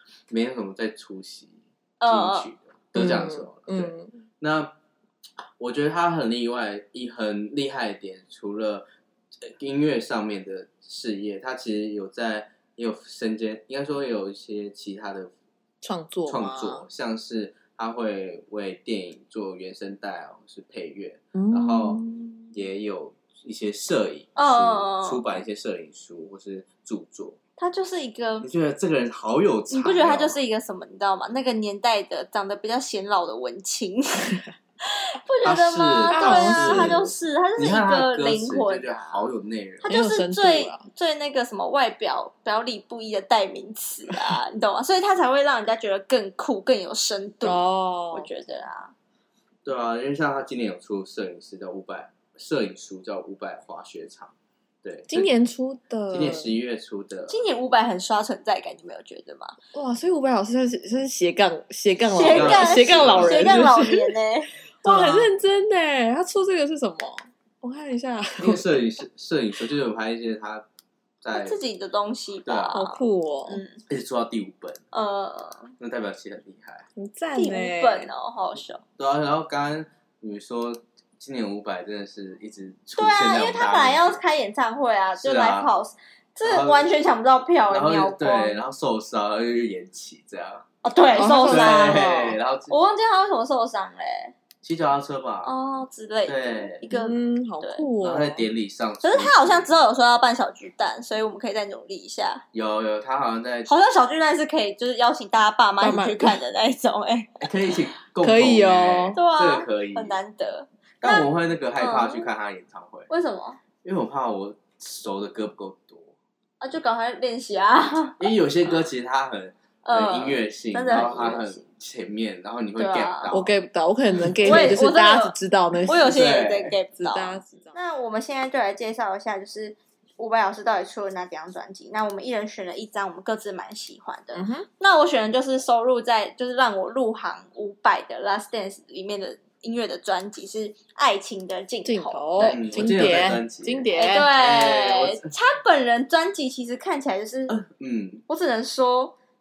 没有什么在出席嗯金曲的得奖的时候了。对，嗯，那我觉得他很例外，一很厉害一点，除了呃音乐上面的事业，他其实有在也有身兼，应该说有一些其他的创作吗创作，，像是他会为电影做原声带哦，是配乐，嗯然后也有一些摄影书，嗯嗯嗯出版一些摄影书或是著作。他就是一个你觉得这个人好有才、哦你不觉得他就是？一个什么，你知道吗？那个年代的长得比较显老的文青， 不觉得吗？对啊，是他他他是就他就是你一看他个的歌灵词就魂觉得啊，好有内容他。很有就是深度最啊最那个什么外表表里不一的代名词啊，你懂吗？所以他才会让人家觉得更酷、更有深度。我哦，觉得啊，对啊，因为像他今年有出摄影师叫伍佰，摄影书叫《伍佰滑雪场》。对，今年出的，今年十一月出的，今年伍佰很刷存在感，你没有觉得吗？哇，所以伍佰老师算是算是斜杠斜杠老斜人杠斜杠老人，斜杠老是不是年欸呢、 哇，对啊很认真呢。他出这个是什么？我看一下，今年摄影师摄影书就是有拍一些他他在，自己的东西对啊吧。好酷哦，嗯一直出到第五本，呃，那代表其实很厉害。很赞欸第呢五。本哦，好好笑。对啊，然后刚刚你说今年伍佰真的是一直出对现啊，因在为我们他大本来陆要开演唱会啊，就是 Live 啊 House，然这后完全抢不到票然了，后秒就光对，然后受伤，然后又延期这样，哦，对，哦受伤受伤了，对，然后我忘记他为什么受伤嘞，骑脚踏车吧，哦之类的对一个。嗯，好酷然哦后！在典礼上出可席，是他好像之后有说要办小巨蛋，所以我们可以再努力一下。有有，他好像在好像小巨蛋是可以，就是邀请大家爸妈一爸起妈去看的那一种、 哎，可以 一起共可以同哦欸对啊这个可以，很难嗯得。但我会那个害怕去看他演唱会，为什么？因为我怕我熟的歌不够多，啊，就赶快练习啊！因为有些歌其实它很很嗯音乐性，真的然后很音它乐很性前面，然后你会对啊 get 到，我 get 不到，我可能能 get 我也的就我真是的大家有只知道那些，我有些也在对 get 不只到。大家知道。那我们现在就来介绍一下，就是伍佰老师到底出了哪几张专辑。那我们一人选了一张，我们各自蛮喜欢的。嗯哼，那我选的就是收录在就是让我入行伍佰的《Last Dance》里面的音乐的专辑是《爱情的尽头》镜头对嗯我经记得有在专典辑经哎典，哎对，他本人专辑其实看起来就是，嗯，我只能说，